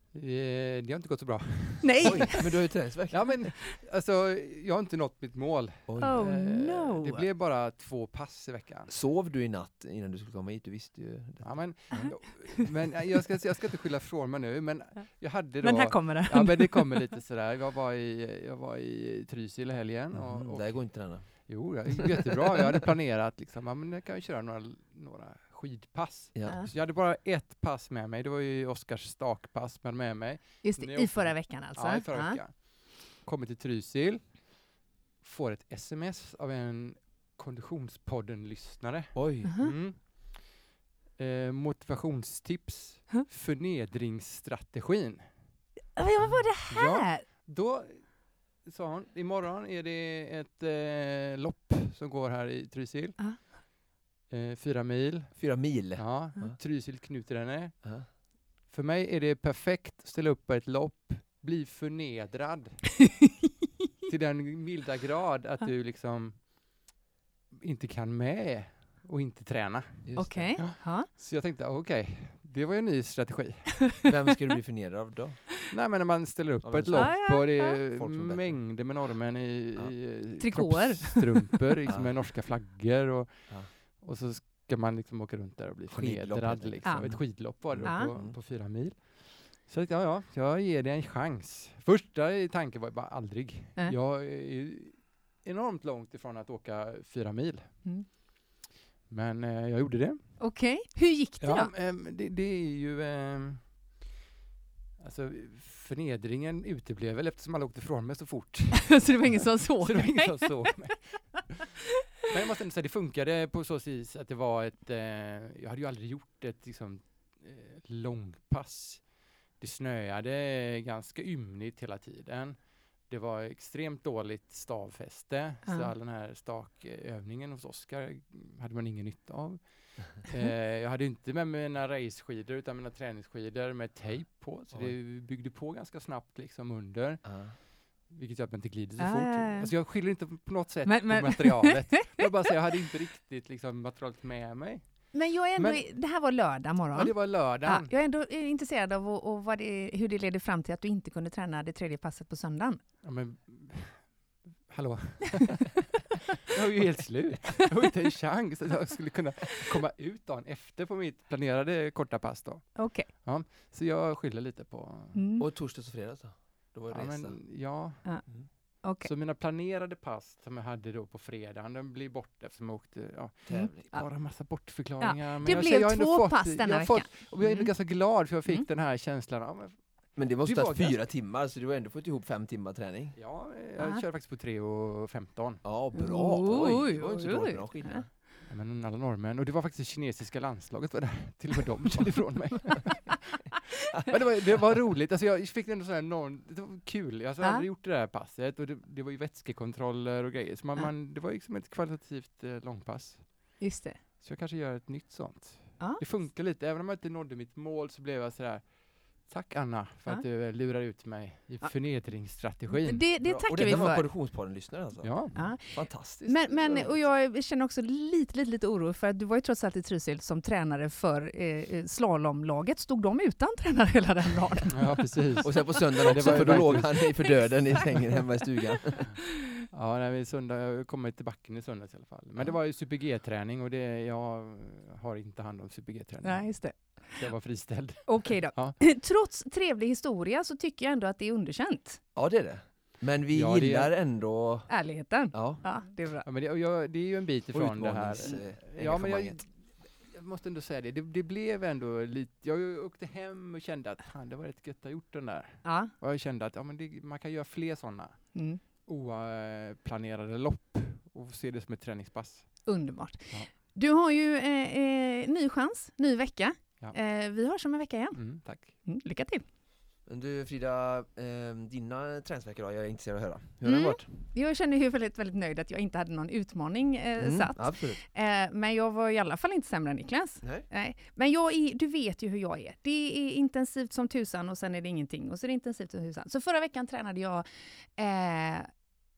Eh, det har inte gått så bra. Nej! Oj, men du har ju träningsvärk. Ja, men alltså, jag har inte nått mitt mål. Oj. Oh Eh, no! Det blev bara två pass i veckan. Sov du i natt innan du skulle komma hit? Du visste ju det. Ja, men men jag, ska, jag ska inte skylla från mig nu, men jag hade då... Men här kommer det. Ja, men det kommer lite sådär. Jag var i, jag var i Trysil i helgen. Och, Mm, och, det här går inte träna. jo, det gick jättebra. Jag hade planerat liksom, ja, men jag kan ju köra några, några skidpass. Ja. Ja. Så jag hade bara ett pass med mig, det var ju Oskars stakpass med, med mig. Just det, i förra veckan alltså? Ja, i förra Ja. veckan. Kommer till Trysil, får ett sms av en Konditionspodden-lyssnare. Oj. Mhm. Mm. Eh, motivationstips, Huh? förnedringsstrategin. Ja, Vad var det här? Då sa hon, imorgon är det ett eh, lopp som går här i Trysil. Ja. Eh, fyra mil. Fyra mil. Ja, Ja. Trysil Knutrene. Ja. För mig är det perfekt att ställa upp på ett lopp, bli förnedrad till den milda grad att du liksom inte kan med och inte träna. Okej. Ja. Ja. Så jag tänkte, okej, det var ju en ny strategi. Vem ska du bli förnedrad av då? Nej men när man ställer upp Ja, på ett lopp Ja, ja, och det ja. är bättre. mängder med norrmän i, Ja. i eh, Trikåer. kroppsstrumpor liksom, Ja. med norska flaggor och, Ja. Och så ska man liksom åka runt där och bli förnedrad. det. Liksom. Ja. Ett skidlopp var det då Ja. på, på fyra mil. Så ja, ja, jag ger det en chans. Första tanken var bara aldrig. Äh. Jag är enormt långt ifrån att åka fyra mil. Mm. Men eh, jag gjorde det. Okej. Hur gick det Ja, då? ehm, det, det är ju... ehm, alltså förnedringen uteblev väl eftersom alla åkte ifrån mig så fort. så det var ingen som såg så det var ingen som såg mig. Men jag måste ändå säga, det funkade på så vis att det var ett... Eh, jag hade ju aldrig gjort ett liksom, eh, långpass. Det snöade ganska ymnigt hela tiden. Det var extremt dåligt stavfäste, så Ja. all den här stakövningen hos Oskar hade man ingen nytta av. Eh, jag hade inte med mina raceskidor utan mina träningsskidor med tejp på, så det byggde på ganska snabbt liksom under, Ja. Vilket gör att man inte glider så Ah, fort. ja, ja. Alltså jag skyller inte på något sätt Men- på men- materialet. Jag bara säger, jag hade inte riktigt liksom, materialet med mig. Men jag är ändå, Men- det här var lördag morgon. Ja, det var Ja, lördagen. jag är ändå intresserad av och, och vad det, hur det leder fram till att du inte kunde träna det tredje passet på söndagen. Ja, men, hallå? jag var ju helt slut. Jag har inte en chans att jag skulle kunna komma ut dagen efter på mitt planerade korta pass då. Okej. Så jag skyller lite på... Mm. Och torsdags och fredags då? Då var det Ja, resa. men, ja. Mm. Okej. Så mina planerade pass som jag hade då på fredagen, de blir borta eftersom jag åkte, ja, Tävling. Ja. bara massa bortförklaringar. Men Det jag blev jag har ändå två fått- pass denna jag har fått- veckan. Och jag är Mm. ganska glad för jag fick Mm. den här känslan av, men, Men det måste ha var tagit fyra ganska- timmar, så du har ändå fått ihop fem timmar träning. ja, jag Ja. kör faktiskt på 3 och 15. Ja, bra! Oj, Oj, oj, oj. Men alla norrmän, och det var faktiskt det kinesiska landslaget var där, till och med de körde ifrån mig. men det var, det var roligt, alltså jag fick ändå sån här enorm, det var kul, jag Ja. aldrig gjort det där passet och det, det var ju vätskekontroller och grejer, så man, man, det var liksom ett kvalitativt eh, långpass. Just det. Så jag kanske gör ett nytt sånt. Ja. Det funkar lite, även om jag inte nådde mitt mål så blev jag sådär, Tack Anna för Ja. att du lurar ut mig i Ja. förnedringsstrategin. Det, det tackar och vi detta var för. Korrektionspodden-lyssnare alltså? Ja, Ja. Fantastiskt. Men, men, Ja. och jag känner också lite, lite, lite oro för att du var ju trots allt i Trysil som tränare för eh, slalomlaget. Stod de utan tränare hela den dagen? ja precis. Och sen på söndagen Det också, var för då låg han i för döden i sängen hemma i stugan. Ja, när vi söndag, jag kommer till backen i söndags i alla fall. Men det var ju super-G-träning och det, jag har inte hand om super-G-träning. Nej, just det. Jag var friställd. Okej då. Ja. Trots trevlig historia så tycker jag ändå att det är underkänt. Ja, det är det. Men vi Ja, det är- gillar ändå... Ärligheten. Ja. Ja, det är bra. Ja, men det, jag, det är ju en bit ifrån det här. Ja, men jag, jag måste ändå säga det. det. Det blev ändå lite... Jag åkte hem och kände att fan, det var rätt gött att gjort den där. Ja. Och jag kände att ja, men det, man kan göra fler sådana Mm. oplanerade lopp och se det som ett träningspass. Underbart. Ja. Du har ju eh, eh, ny chans, ny vecka. Ja. Eh, vi hörs om en vecka igen. Mm, tack. Mm, lycka till! Men du Frida, eh, dina träningsveckor då? Jag är intresserad av att höra. Hur har Mm. det varit? Jag känner ju väldigt, väldigt nöjd att jag inte hade någon utmaning eh, Mm, satt. Absolut. Eh, men jag var i alla fall inte sämre än Niklas. Nej. Nej. Men jag är, du vet ju hur jag är. Det är intensivt som tusan och sen är det ingenting. Och så är det intensivt som tusan. Så förra veckan tränade jag eh,